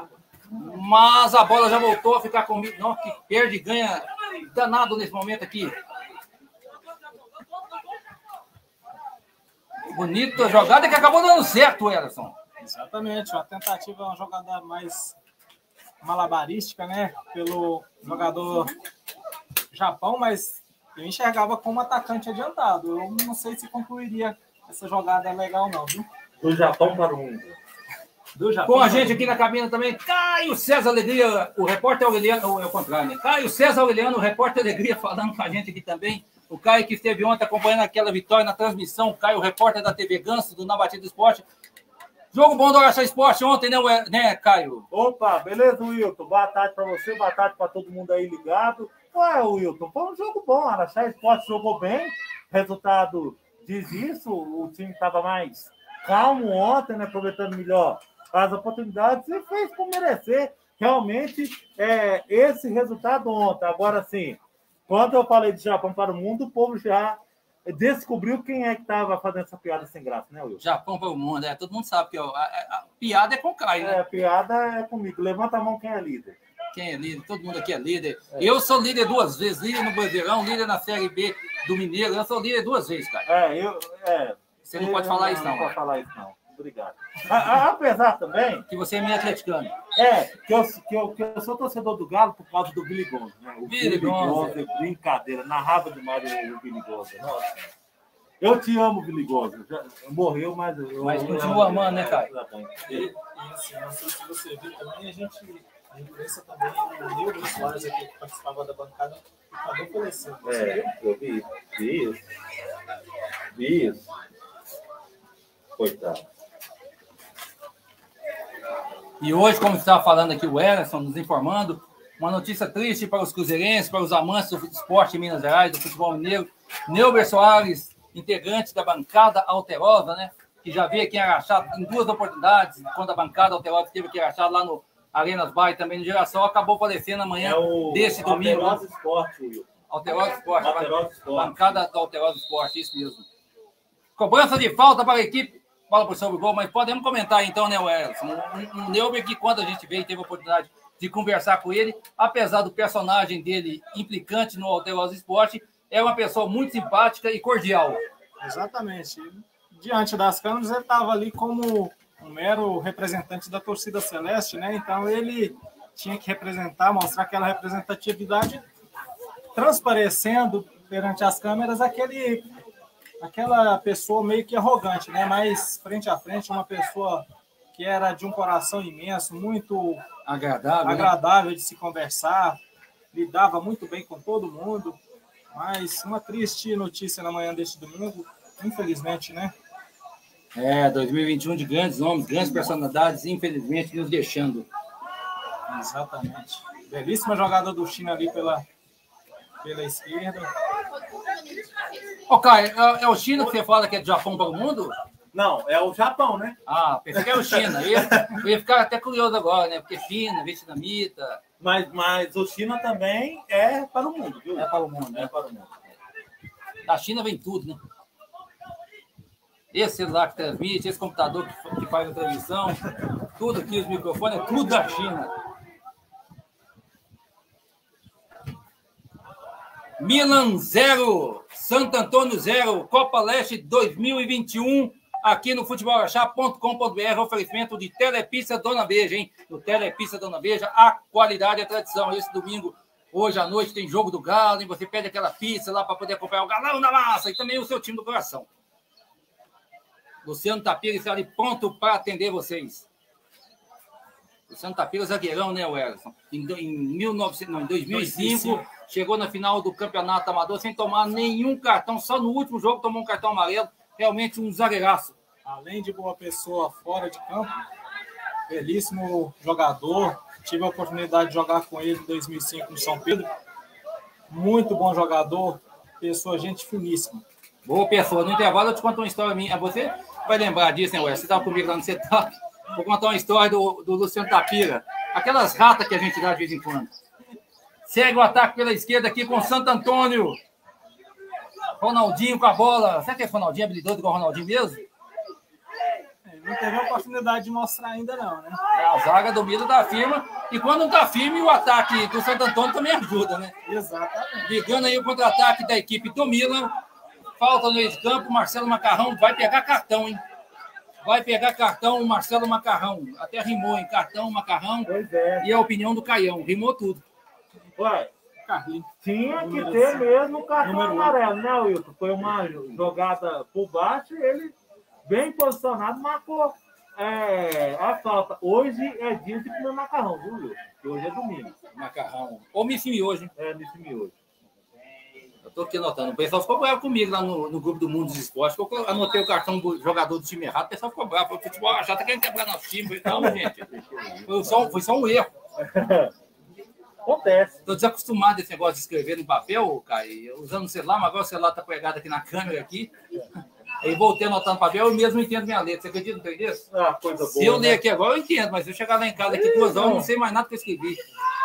Mas a bola já voltou a ficar comigo. Não, que perde e ganha danado nesse momento aqui. Bonita jogada que acabou dando certo, Ederson. Exatamente, uma tentativa, uma jogada mais malabarística, né? Pelo jogador Japão, mas eu enxergava como atacante adiantado. Eu não sei se concluiria essa jogada legal, não, viu? Do Japão para o mundo. Com a gente aqui na cabina também, Caio César Alegria, o repórter Aureliano, ou é o contrário, né? Caio César Aureliano, o repórter Alegria, falando com a gente aqui também. O Caio que esteve ontem acompanhando aquela vitória na transmissão. O Caio, repórter da TV Ganso, do Na Batida Esporte. Jogo bom do Araçá Esporte ontem, né, né, Caio? Opa, beleza, Wilton? Boa tarde para você, boa tarde para todo mundo aí ligado. Ué, Wilton, foi um jogo bom. Araxá Esporte jogou bem. Resultado diz isso. O time estava mais calmo ontem, né? Aproveitando melhor as oportunidades e fez por merecer realmente é, esse resultado ontem. Agora sim, quando eu falei de Japão para o mundo, o povo já descobriu quem é que estava fazendo essa piada sem graça, né, Will? Japão para o mundo, é. Todo mundo sabe que ó, a, a, piada é com o Caio, né? É, a piada é comigo. Levanta a mão quem é líder. Quem é líder? Todo mundo aqui é líder. É. Eu sou líder duas vezes, líder no Brasileirão, líder na Série B do Mineiro. Eu sou líder duas vezes, cara. É, eu. É, Você não pode falar isso, não. Não pode falar isso, não. Obrigado. Apesar também. Que você é meio atleticano. É, que eu, que, eu, que eu sou torcedor do Galo por causa do Billy Gonzo. Né? O Billy, Billy Gonzo, é brincadeira, narrava demais o Billy Gonzo. Nossa. Eu te amo, Billy Gonzo. Já, morreu, mas. Eu, mas continua amando, né, Caio? E, e assim, não sei se você viu também, a gente. A imprensa também, o Nilton Soares aqui que participava da bancada, acabou falecendo. É, eu vi, vi isso. Vi isso. Coitado. E hoje, como estava falando aqui o Ellison, nos informando, uma notícia triste para os cruzeirenses, para os amantes do esporte em Minas Gerais, do futebol mineiro. Neuber Soares, integrante da bancada alterosa, né? Que já veio aqui em Araxá em duas oportunidades, quando a bancada alterosa esteve aqui em Araxá, lá no Arenas Bay, também no Geração, acabou falecendo amanhã é desse domingo. Alterosa Esporte, Will. Alterosa Esporte. Alterosa Esporte. Bancada do Alterosa Esporte, isso mesmo. Cobrança de falta para a equipe bola por sobre o gol, mas podemos comentar então, né, Welson? Um, um Neuber que quando a gente veio teve a oportunidade de conversar com ele, apesar do personagem dele implicante no Alterosa Esporte, é uma pessoa muito simpática e cordial. Exatamente. Diante das câmeras, ele estava ali como um mero representante da torcida celeste, né? Então ele tinha que representar, mostrar aquela representatividade, transparecendo perante as câmeras aquele aquela pessoa meio que arrogante, né? Mas frente a frente, uma pessoa que era de um coração imenso, muito agradável, né? agradável né? de se conversar, lidava muito bem com todo mundo. Mas uma triste notícia na manhã deste domingo, infelizmente, né? É, 2021 de grandes nomes, grandes personalidades, infelizmente nos deixando. Exatamente. Belíssima jogada do China ali pela, pela esquerda. Ô, Caio, é, é o China que você fala que é do Japão para o mundo? Não, é o Japão, né? Ah, pensei que era o China. Eu ia, eu ia ficar até curioso agora, né? Porque China, vietnamita. Mas, mas o China também é para o mundo, viu? É para o mundo, né? É para o mundo. Da China vem tudo, né? Esse celular que transmite, esse computador que, que faz a transmissão, tudo aqui, os microfones, é tudo da China. Milan 0, Santo Antônio 0, Copa Leste 2021, aqui no futebolachá.com.br, oferecimento de Telepista Dona Beija, hein? No Telepista Dona Beija, a qualidade e a tradição. Esse domingo, hoje à noite, tem jogo do Galo, e você pede aquela pizza lá para poder acompanhar o Galão na massa e também o seu time do coração. Luciano Tapira está ali pronto para atender vocês. Luciano Tapira, zagueirão, né, Wellington? Em, em, 19, não, em 2005, 2005 chegou na final do campeonato amador sem tomar nenhum cartão, só no último jogo tomou um cartão amarelo. Realmente um zagueiraço. Além de boa pessoa fora de campo, belíssimo jogador. Tive a oportunidade de jogar com ele em 2005 no São Pedro. Muito bom jogador, pessoa, gente finíssima. Boa pessoa. No intervalo eu te conto uma história minha. Você vai lembrar disso, né, Ué? Você estava comigo lá no setup. Vou contar uma história do, do Luciano Tapira. Aquelas ratas que a gente dá de vez em quando. Segue o ataque pela esquerda aqui com o Santo Antônio. Ronaldinho com a bola. Será que é Ronaldinho habilidoso igual o Ronaldinho mesmo? É, não teve a oportunidade de mostrar ainda, não, né? É, a zaga do Milo tá firme. E quando não tá firme, o ataque do Santo Antônio também ajuda, né? Exatamente. Ligando aí o contra-ataque da equipe do Milan. Falta no meio de campo. Marcelo Macarrão vai pegar cartão, hein? Vai pegar cartão Marcelo Macarrão. Até rimou em cartão, Macarrão. Pois é. E a opinião do Caião. Rimou tudo. Ué, Carlinhos. tinha que ter mesmo o cartão Número amarelo, né, Wilton? Foi uma jogada por baixo e ele, bem posicionado, marcou é, a falta. Hoje é dia de comer macarrão, viu, Wilton? Hoje é domingo. Macarrão. Ou me filme hoje. hein? É nesse miojo. Tô aqui anotando. O pessoal ficou bravo comigo lá no, no grupo do Mundo dos Esportes. Eu anotei o cartão do jogador do time errado. O pessoal ficou bravo. Falou, futebol já tá querendo quebrar nosso time. Não, gente. Foi só, foi só um erro. Acontece. Tô desacostumado esse negócio de escrever no papel, Caio. Usando o celular, mas agora o celular tá pegado aqui na câmera aqui. Aí voltei a anotar no papel, eu mesmo entendo minha letra. Você acredita no trem desse? Ah, coisa boa. Se eu né? ler aqui agora, eu entendo, mas se eu chegar lá em casa aqui duas horas, eu não sei mais nada que eu escrevi.